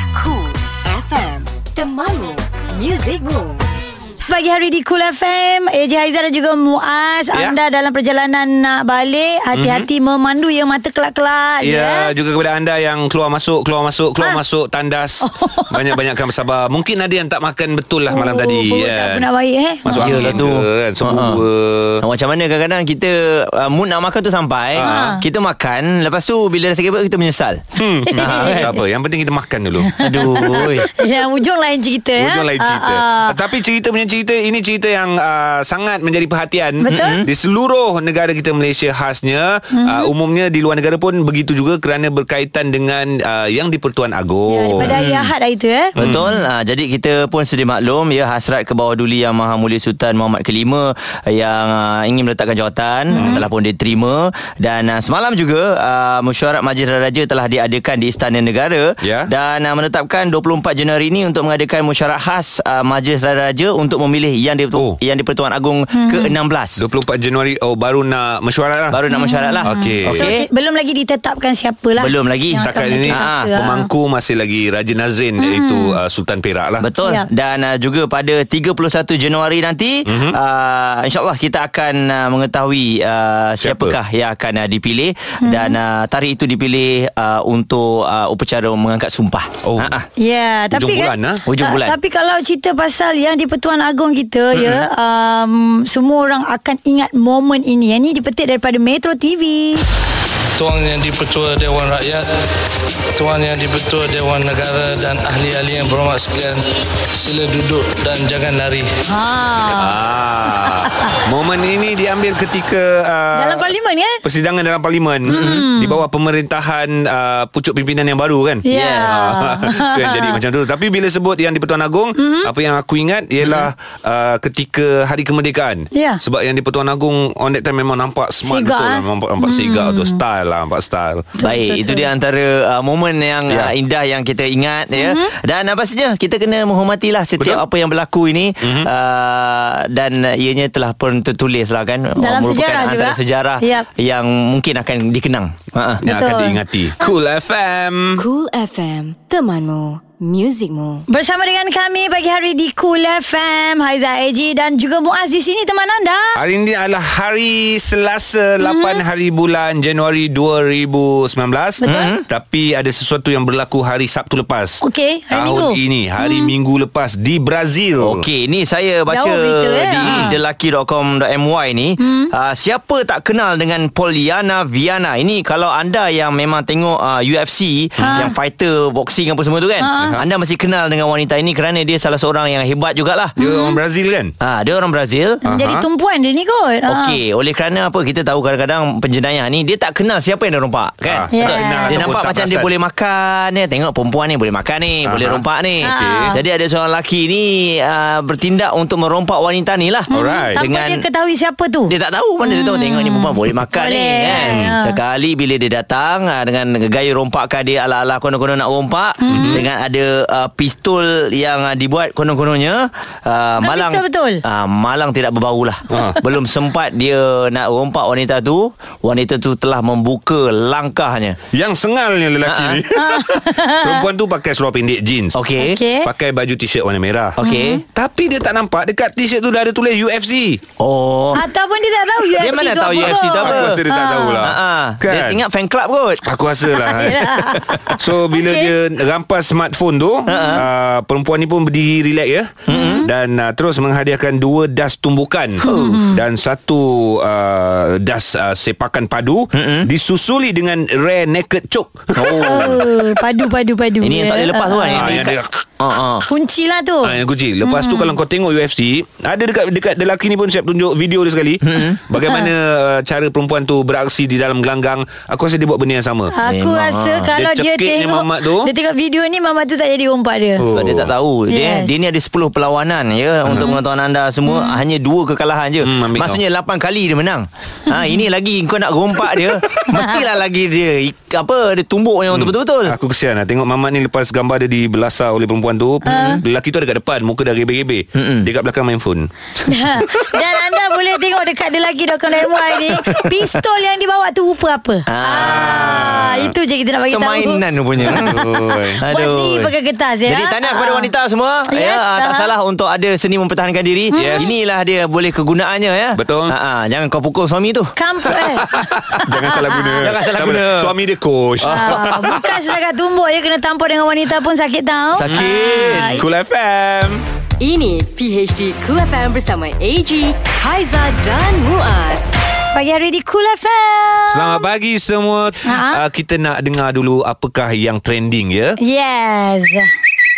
Cool FM Temanmu Music Rules Pagi hari di Cool FM AJ Haizan dan juga Muaz Ya. Anda dalam perjalanan nak balik Hati-hati memandu ya Mata kelak-kelak Ya, ya. juga kepada anda yang keluar masuk, keluar masuk, keluar Ah. masuk tandas. Banyak-banyakkan bersabar. Mungkin ada yang tak makan betul lah malam Oh, tadi. perut tak pernah baik, eh. Masuk Yelah angin tu. tu. ke kan, semua. Ah, Macam mana kadang-kadang kita uh, Mood nak makan tu sampai Ah. Kita makan Lepas tu bila rasa kebab kita menyesal Hmm. tak apa, yang penting kita makan dulu. Aduh oi. Yang ujung lain cerita ya. Ujung lain cerita Ah, ah. Tapi cerita punya cerita Ini cerita yang uh, Sangat menjadi perhatian Mm-hmm. Betul. Mm-hmm. Di seluruh negara kita Malaysia khasnya uh, Umumnya di luar negara pun Begitu juga Kerana berkaitan dengan uh, Yang di-Pertuan Ya, Agong daripada hari Ahad hari tu eh. Betul ha, Jadi kita pun sedia maklum Ya hasrat ke bawah duli Yang Maha Mulia Sultan Muhammad kelima Yang uh, ingin meletakkan jawatan hmm. Telah pun diterima Dan uh, semalam juga uh, Mesyuarat Majlis Raja Telah diadakan di Istana Negara Ya. Dan uh, menetapkan 24 Januari ini Untuk mengadakan mesyuarat khas uh, Majlis Raja Untuk memilih Yang di, oh. Oh. yang di Pertuan Agong hmm. ke-16 24 Januari Oh baru nak mesyuarat lah Baru nak mesyuarat lah Okey. So, Okey. okay. belum lagi ditetapkan siapalah. Belum lagi. Yang akan Setakat ini menjadi ah, kata, ah. Pemangku masih lagi Raja Nazrin Mm-hmm. Iaitu uh, Sultan Perak lah Betul. Ya. Ya. Dan uh, juga pada 31 Januari nanti Mhm. mm-hmm. uh, insyaallah kita akan uh, mengetahui uh, Siapa? siapakah yang akan uh, dipilih Mhm. mm-hmm. dan uh, tarikh itu dipilih uh, untuk uh, upacara mengangkat sumpah. Ah, Oh. Ha-ha. Ya, Hujung tapi bulan, kan, ah. Hujung bulan. ha? tapi kalau cerita pasal yang di Pertuan Agong kita mm-hmm. ya, um, semua orang akan ingat momen ini. Yang ni dipetik daripada Metro TV. Tuan Yang di-Pertua Dewan Rakyat, Tuan Yang di-Pertua Dewan Negara dan ahli-ahli yang berhormat sekalian, sila duduk dan jangan lari. Ha. Ah, Momen ini diambil ketika uh, Dalam parlimen kan? Persidangan dalam parlimen mm-hmm. Di bawah pemerintahan uh, Pucuk pimpinan yang baru kan Ya. Yeah. Ah, Itu yang jadi macam tu Tapi bila sebut yang di Pertuan Agong mm-hmm. Apa yang aku ingat Ialah mm-hmm. uh, Ketika hari kemerdekaan Ya. Sebab yang di Pertuan Agong On that time memang nampak smart Sigak, betul eh? Nampak, nampak mm-hmm. tu Style style lah Nampak style Baik, itu dia antara uh, momen yang Ya. yeah. uh, indah yang kita ingat ya. Mhm. Dan apa saja kita kena menghormatilah setiap Betul. Mhm. apa yang berlaku ini mm-hmm. uh, dan uh, ianya telah pun tertulis lah kan Dalam merupakan sejarah antara juga. sejarah Yap. yang mungkin akan dikenang. Ha. Yang akan Betul. diingati Cool FM Cool FM, temanmu, muzikmu. Bersama dengan kami pagi hari di Cool FM Haiza Eji dan juga Muaz di sini teman anda Hari ini adalah hari Selasa 8 Mhm. hari bulan Januari 2019 Betul Mhm. Tapi ada sesuatu yang berlaku hari Sabtu lepas Okey, hari Tahun Minggu. Mhm. ini Hari Minggu lepas Di Brazil Okey, ni saya baca Jauh berita, eh? di Ha. thelucky.com.my ni hmm. uh, siapa tak kenal dengan Poliana Viana. Ini kalau anda yang memang tengok uh, UFC Ha. yang fighter boxing apa semua tu kan. Anda mesti kenal dengan wanita ini kerana dia salah seorang yang hebat jugalah. Dia Hmm. Mhm. orang Brazil kan Ah, dia orang Brazil. Jadi tumpuan dia ni kot Ah. Okey, oleh kerana apa kita tahu kadang-kadang penjenayah ni dia tak kenal siapa yang dia rompak kan. Ah, Ya. tak Dia kenal ataupun nampak tak macam dia perasan. boleh makan ya. Tengok perempuan ni boleh makan ni Aha. Boleh rompak ni Okey. Jadi ada seorang lelaki ni uh, Bertindak untuk merompak wanita ni lah Alright. Tanpa Dengan dia ketahui siapa tu dia tak tahu mana dia tahu tengok ni perempuan boleh makan Boleh. ni kan. Hmm. Sekali bila dia datang ah, dengan gaya rompakkan dia ala-ala konon-konon nak rompak Hmm. dengan ada uh, pistol yang uh, dibuat konon-kononnya uh, Bukan malang Ah, pistol betul. Uh, malang tidak berbau lah. Ha. Belum sempat dia nak rompak wanita tu, wanita tu telah membuka langkahnya. Yang sengalnya lelaki ni Perempuan tu pakai seluar pendek jeans Ah. Okey. Ah. Okey. Mhm. Pakai baju t-shirt warna merah Okey. Tapi dia tak nampak Dekat t-shirt tu dah ada tulis UFC Oh. Ataupun dia tak tahu UFC Dia mana tu tahu apa UFC tu kot. apa? Aku rasa dia Ah. tak tahulah Ha, ha. Dia Kan? ingat fan club kot. Aku rasa lah So bila okay. dia rampas smartphone tu uh, Perempuan ni pun berdiri relax ya Dan uh, terus menghadiahkan dua das tumbukan Oh. Dan satu uh, das uh, sepakan padu Disusuli dengan rare naked choke Oh, Padu padu padu Ini yang tak boleh lepas tu kan. Ah, Ini yang kat- dia Ha, ha. Kunci lah tu Ah, yang kunci. Lepas tu kalau kau tengok UFC, ada dekat dekat lelaki ni pun siap tunjuk video dia sekali. Bagaimana uh, cara perempuan tu beraksi di dalam gelanggang. Aku rasa dia buat benda yang sama. Aku Memang, rasa ah. kalau Dia dia, cekik ni tengok mamat tu. Dia tengok video ni Mamat tu tak jadi rompak dia Oh. Sebab dia tak tahu dia Yes. Hmm. dia ni ada 10 perlawanan ya untuk pengetahuan anda semua hanya dua kekalahan je. Hmm, ambil Maksudnya 8 kali dia menang. ha ini lagi kau nak rompak dia mestilah lagi dia ik- apa dia tumbuk yang betul-betul. Hmm. Aku kesian lah Tengok mamat ni lepas gambar dia dibelasah oleh perempuan tu Lelaki tu ada kat depan Muka dah rebe-rebe Dia kat belakang main phone Ha. Dan anda boleh tengok Dekat dia lagi Doktor MY ni Pistol yang dibawa tu Rupa apa ah. Itu je kita nak bagi tahu Permainan punya. Oi. Buat sendiri pakai kertas, ya. Jadi tanya kepada Ah. wanita semua Yes, ya ah, tak ah. Mm-hmm. salah untuk ada seni mempertahankan diri. Yes. Inilah dia boleh kegunaannya ya. Betul. Ha, ha, jangan kau pukul suami tu. Kamp eh. Jangan salah guna Jangan salah Tak boleh. guna. Suami dia coach ah, bukan setakat tumbuk ya kena tampar dengan wanita pun sakit tau. Sakit. Ah, Cool FM Ini PHD Cool FM bersama AG, Haiza dan Muaz. Pagi hari di Cool FM. Selamat pagi semua Ha? uh, Kita nak dengar dulu Apakah yang trending ya Yes.